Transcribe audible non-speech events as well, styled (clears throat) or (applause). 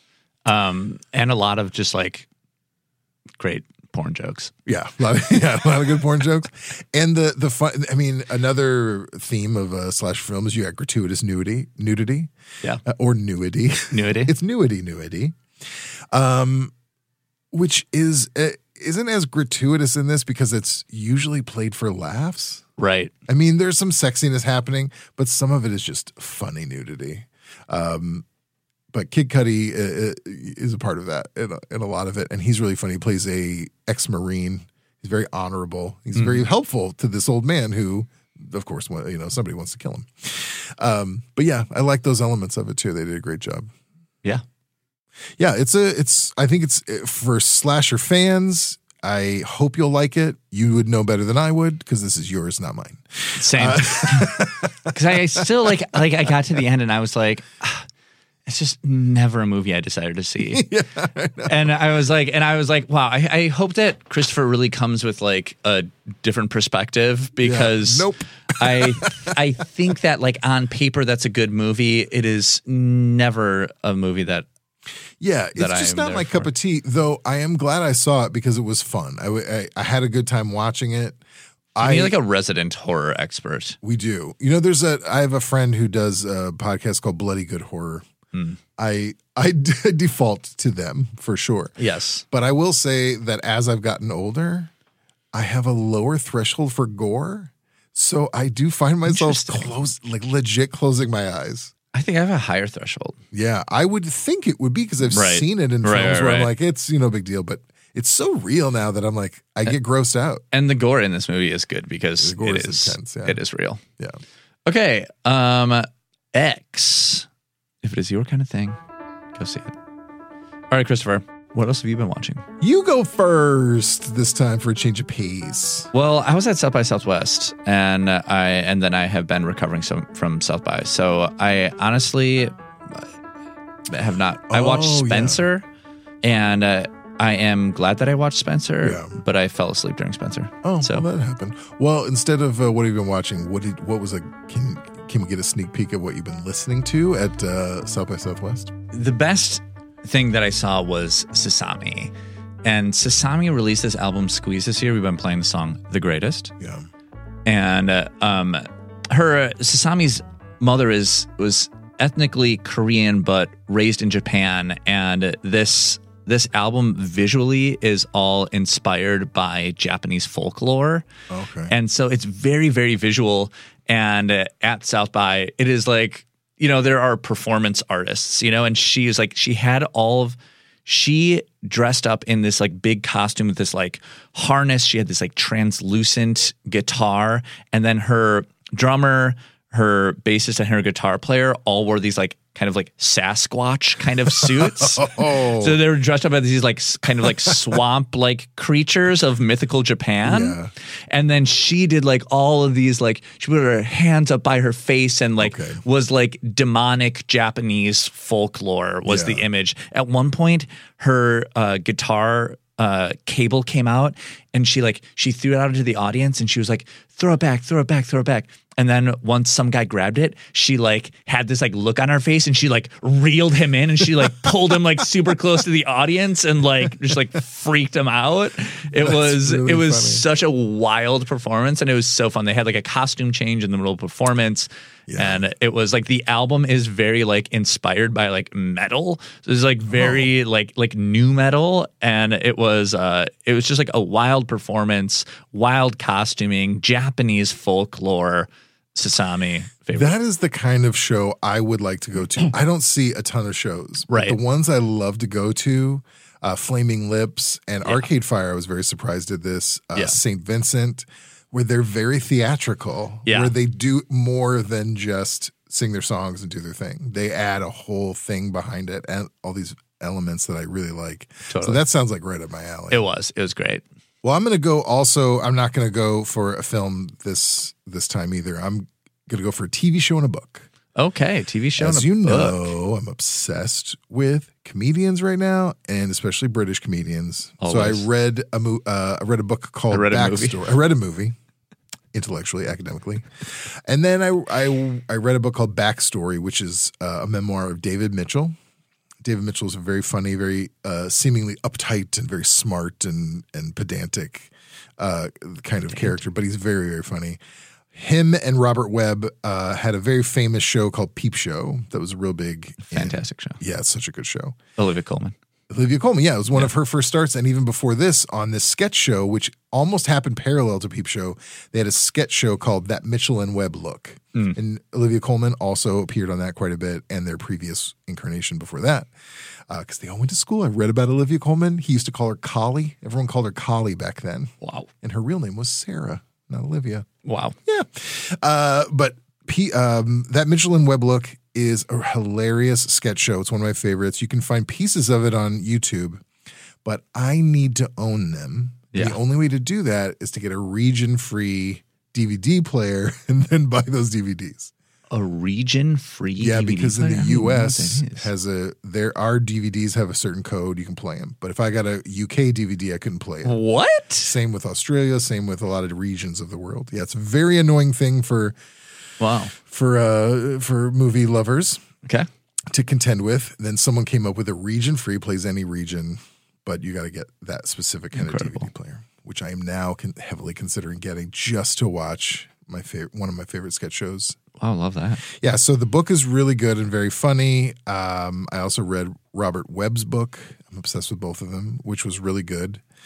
Um, and a lot of just like great porn jokes. Yeah, a lot of, (laughs) yeah, a lot of good porn jokes, and the the fun. I mean, another theme of uh, slash films you got gratuitous nudity, nudity, Yeah. uh, or nudity. Nudity. (laughs) it's nudity, nudity, um, which is uh, isn't as gratuitous in this because it's usually played for laughs. right. I mean, there's some sexiness happening, but some of it is just funny nudity. Um, but Kid Cudi uh, uh, is a part of that in a, in a lot of it, and he's really funny. He plays a ex Marine. He's very honorable. He's very helpful to this old man who, of course, wa- you know somebody wants to kill him. Um, but yeah, I like those elements of it too. They did a great job. Yeah. Yeah, it's a it's I think it's uh, for slasher fans. I hope you'll like it. You would know better than I would because this is yours, not mine. Same. Uh, Because I still like like I got to the end and I was like, "Ah, it's just never a movie I decided to (laughs) see. and I was like, and I was like, wow, I, I hope that Christopher really comes with like a different perspective because Nope. (laughs) I I think that like on paper that's a good movie. It is never a movie that Yeah, it's that I just am not there my cup for. of tea, though. I am glad I saw it because it was fun. I, w- I, I had a good time watching it. I you're like a resident horror expert. we do. You know, there's a. I have a friend who does a podcast called Bloody Good Horror. Hmm. I I (laughs) default to them for sure. Yes. But I will say that as I've gotten older, I have a lower threshold for gore. So I do find myself Interesting. close, like legit closing my eyes. I think I have a higher threshold. Yeah, I would think it would be because I've Right. seen it in Right, films right, where I'm right. like, it's you know big deal, but it's so real now that I'm like, Eh. I get grossed out. And the gore in this movie is good because The gore it is is intense, yeah. it is real. Yeah, Okay. Um X. If it is your kind of thing, go see it. All right, Christopher. What else have you been watching? you go first this time for a change of pace. Well, I was at South by Southwest, and I and then I have been recovering some from South by. So I honestly uh, have not. I watched Oh, yeah. Spencer, and uh, I am glad that I watched Spencer, Yeah. but I fell asleep during Spencer. Oh, so well, that happened. Well, instead of uh, what have you been watching? What did what was a can can we get a sneak peek of what you've been listening to at uh, South by Southwest? the best thing that I saw was Sasami. And Sasami released this album Squeeze this year. We've been playing the song The Greatest. Yeah, And uh, um, her Sasami's mother is was ethnically Korean but raised in Japan and this this album visually is all inspired by Japanese folklore. okay. And so it's very, very visual. And uh, at South by, it is like, you know, there are performance artists, you know, and she is like, she had all of, she dressed up in this like big costume with this like harness. She had this like translucent guitar. And then her drummer, her bassist, and her guitar player all wore these like kind of like Sasquatch kind of (laughs) suits. Oh. So they were dressed up as these like s- kind of like swamp like creatures of mythical Japan. Yeah. And then she did like all of these like she put her hands up by her face and like Okay. was like demonic Japanese folklore was Yeah. the image. At one point, her uh, guitar uh, cable came out and she like she threw it out into the audience and she was like throw it back, throw it back, throw it back. And then once some guy grabbed it, she like had this like look on her face and she like reeled him in and she (laughs) like pulled him like super close to the audience and like just like freaked him out. It was really it was funny. such a wild performance and it was so fun. They had like a costume change in the middle of performance. Yeah. And it was like the album is very like inspired by like metal. So it's like Oh. very like like new metal. And it was uh it was just like a wild performance, wild costuming, Japanese folklore, Sasami favorite. That is the kind of show I would like to (clears throat) go to. I don't see a ton of shows. but Right. The ones I love to go to, uh, Flaming Lips and Arcade Fire, I was very surprised at this. Uh, Yeah. St. Vincent, where they're very theatrical, Yeah. where they do more than just sing their songs and do their thing. They add a whole thing behind it and all these elements that I really like. So Totally. that sounds like right up my alley. it was. It was great. Well, I'm going to go also I'm not going to go for a film this this time either. I'm going to go for a TV show and a book. Okay, TV show. and As a you book. know, I'm obsessed with comedians right now, and especially British comedians. Always. So I read a mo- uh, I read a book called I read a movie. Backstory. I read a movie, intellectually, academically, and then I, I I read a book called Backstory, which is uh, a memoir of David Mitchell. David Mitchell is a very funny, very uh, seemingly uptight and very smart and and pedantic uh, kind of character, but he's very very funny. Him and Robert Webb uh, had a very famous show called Peep Show that was real big. in- fantastic show. yeah, it's such a good show. Olivia Coleman. Olivia Colman, yeah, it was one of her first starts, and even before this, on this sketch show, which almost happened parallel to Peep Show, they had a sketch show called That Mitchell and Webb Look, and Olivia Colman also appeared on that quite a bit, and their previous incarnation before that, because they all went to school. I read about Olivia Colman. He used to call her Collie. Everyone called her Collie back then, Wow. and her real name was Sarah, not Olivia. Wow. Yeah. Uh, but P, um, that Mitchell and Webb look is a hilarious sketch show. It's one of my favorites. You can find pieces of it on YouTube, but I need to own them. Yeah. The only way to do that is to get a region free DVD player (laughs) and then buy those DVDs. A region free. Yeah, because in the US has has a there our DVDs have a certain code you can play them. But if I got a UK DVD, I couldn't play Oh. it. what? Same with Australia, same with a lot of regions of the world. Yeah, it's a very annoying thing for Wow. for uh for movie lovers Okay. to contend with. Then someone came up with a region free plays any region, but you got to get that specific kind Incredible. of DVD player, which I am now con- heavily considering getting just to watch my favorite one of my favorite sketch shows. Wow, love that. Yeah, so the book is really good and very funny. Um, I also read Robert Webb's book. I'm obsessed with both of them, which was really good